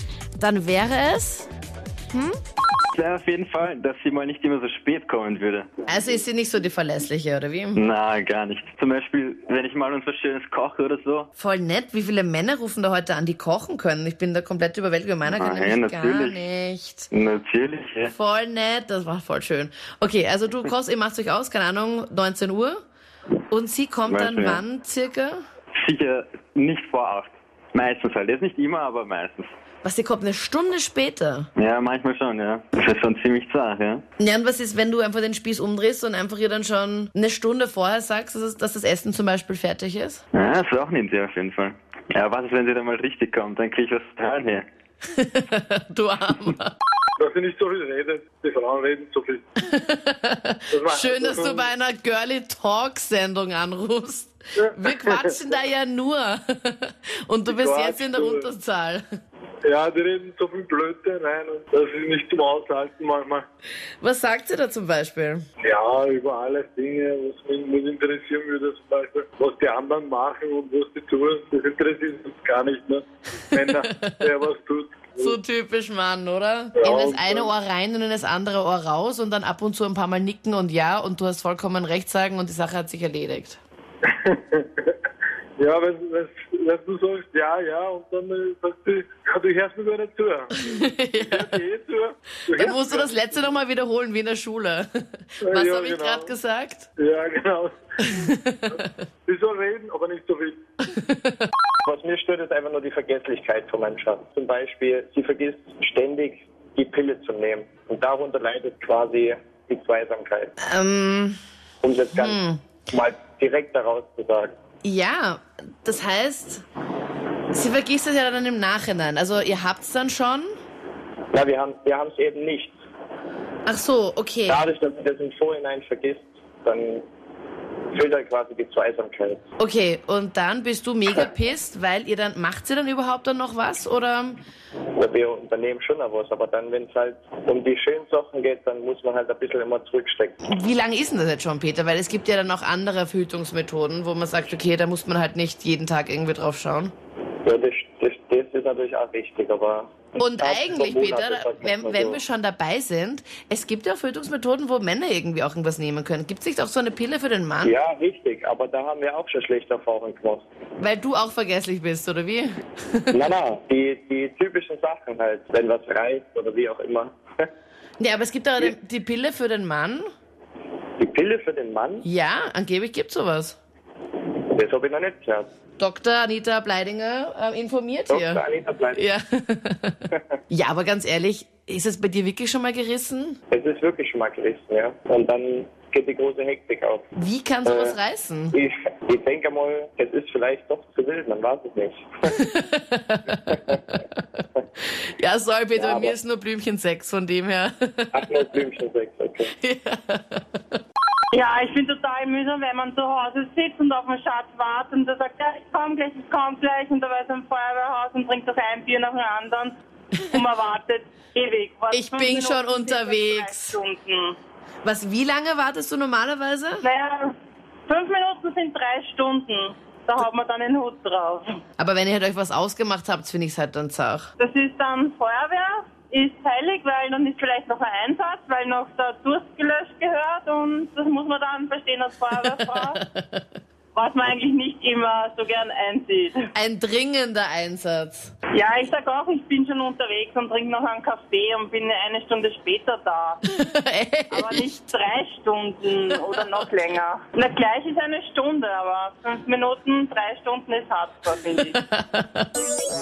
dann wäre es. Ja, auf jeden Fall, dass sie mal nicht immer so spät kommen würde. Also ist sie nicht so die Verlässliche, oder wie? Na, gar nicht. Zum Beispiel, wenn ich mal uns was Schönes koche oder so. Voll nett, wie viele Männer rufen da heute an, die kochen können. Ich bin da komplett überwältigt, weil meiner kann Nein, nämlich gar natürlich. nicht. Natürlich, ja. Voll nett, das war voll schön. Okay, also du kochst, ihr macht euch aus, keine Ahnung, 19 Uhr. Und sie kommt Weiß dann nicht. wann circa? Sicher nicht vor acht. Meistens halt. Jetzt nicht immer, aber meistens. Was, sie kommt eine Stunde später? Ja, manchmal schon, ja. Das ist schon ziemlich zart, ja. Ja, und was ist, wenn du einfach den Spieß umdrehst und einfach ihr dann schon eine Stunde vorher sagst, dass, es, dass das Essen zum Beispiel fertig ist? Ja, das ist auch eine Idee auf jeden Fall. Ja, was ist, wenn sie dann mal richtig kommt? Dann krieg ich was zu hören hier. Du Armer. Dass ich nicht so viel rede. Die Frauen reden zu viel. Das macht- Schön, dass du bei einer Girly Talk Sendung anrufst. Wir quatschen da ja nur. Und du bist Quatsch, jetzt in der du. Unterzahl. Ja, die reden zu viel Blödsinn rein und das ist nicht zum Aushalten manchmal. Was sagt sie da zum Beispiel? Ja, über alles Dinge, was mich was interessieren würde, zum Beispiel, was die anderen machen und was die tun, das interessiert uns gar nicht, ne? Männer, wer was tut. So typisch Mann, oder? Ja, in das und- eine Ohr rein und in das andere Ohr raus und dann ab und zu ein paar Mal nicken und ja und du hast vollkommen recht sagen und die Sache hat sich erledigt. Ja, wenn, wenn, wenn du sagst, ja, ja, und dann äh, sagst du, ja, du hörst mir gar nicht zu. Du hörst mir eh zu. Du Dann hörst musst du mir- das letzte nochmal wiederholen, wie in der Schule. Was ja, habe ich genau. gerade gesagt? Ja, genau. Sie soll reden, aber nicht so viel. Was mir stört, ist einfach nur die Vergesslichkeit von meinem Schatz. Zum Beispiel, sie vergisst ständig, die Pille zu nehmen. Und darunter leidet quasi die Zweisamkeit. Ähm, Um es jetzt ganz mal direkt daraus zu sagen. ja, das heißt, sie vergisst es ja dann im Nachhinein. Also ihr habt's dann schon. Na, wir haben wir es eben nicht. Ach so, okay. Dadurch, dass sie das im Vorhinein vergisst, dann fehlt halt quasi die Zweisamkeit. Okay, und dann bist du mega pissed, weil ihr dann, macht sie dann überhaupt dann noch was? Oder Na, Wir unternehmen schon noch was, aber dann, wenn es halt um die schönen Sachen geht, dann muss man halt ein bisschen immer zurückstecken. wie lange ist denn das jetzt schon, Peter? Weil es gibt ja dann auch andere Verhütungsmethoden, wo man sagt, okay, da muss man halt nicht jeden Tag irgendwie drauf schauen. Ja, das, das, das ist natürlich auch wichtig, aber... Und Ja, eigentlich, Hormone hat Peter, das halt wenn, manchmal wenn so. wir schon dabei sind, es gibt ja auch Verhütungsmethoden, wo Männer irgendwie auch irgendwas nehmen können. Gibt es nicht auch so eine Pille für den Mann? Ja, richtig, aber da haben wir auch schon schlechte Erfahrungen gemacht. Weil du auch vergesslich bist, oder wie? na, na, die, die typischen Sachen halt, wenn was reißt oder wie auch immer. ja, aber es gibt auch die, die Pille für den Mann. Die Pille für den Mann, Ja, angeblich gibt's sowas. das habe ich noch nicht gehört. Dr. Anita Bleidinger äh, informiert hier. Dr. Anita Bleidinger. Ja. ja, aber ganz ehrlich, ist es bei dir wirklich schon mal gerissen? Es ist wirklich schon mal gerissen, ja. Und dann geht die große Hektik auf. Wie kann sowas Äh. reißen? Ich, ich denke mal, es ist vielleicht doch zu wild, man weiß es nicht. Ja, sorry, Peter, Ja, bei mir aber- ist nur Blümchensex von dem her. Ach, nur Blümchensex, okay. Ja, ich bin total mühsam, wenn man zu Hause sitzt und auf den Schatz wartet und der sagt, ja, ich komm gleich, ich komm gleich und da war so ein Feuerwehrhaus und trinkt das ein Bier nach dem anderen und man wartet ewig. Was, Ich fünf bin Minuten schon sind das unterwegs. drei Stunden. Was, wie lange wartest du normalerweise? Naja, fünf Minuten sind drei Stunden. Da hat man dann den Hut drauf. Aber wenn ihr halt euch was ausgemacht habt, finde ich es halt dann zach. Das ist dann Feuerwehr, ist heilig, weil dann ist vielleicht noch ein Einsatz, weil noch der Durst gelöscht gehört und das muss man dann verstehen als Feuerwehrfrau, was man eigentlich nicht immer so gern einsieht. Ein dringender Einsatz. Ja, ich sag auch, ich bin schon unterwegs und trinke noch einen Kaffee und bin eine Stunde später da. Aber nicht drei Stunden oder noch länger. Na, gleich ist eine Stunde, aber fünf Minuten, drei Stunden ist hardcore, finde ich.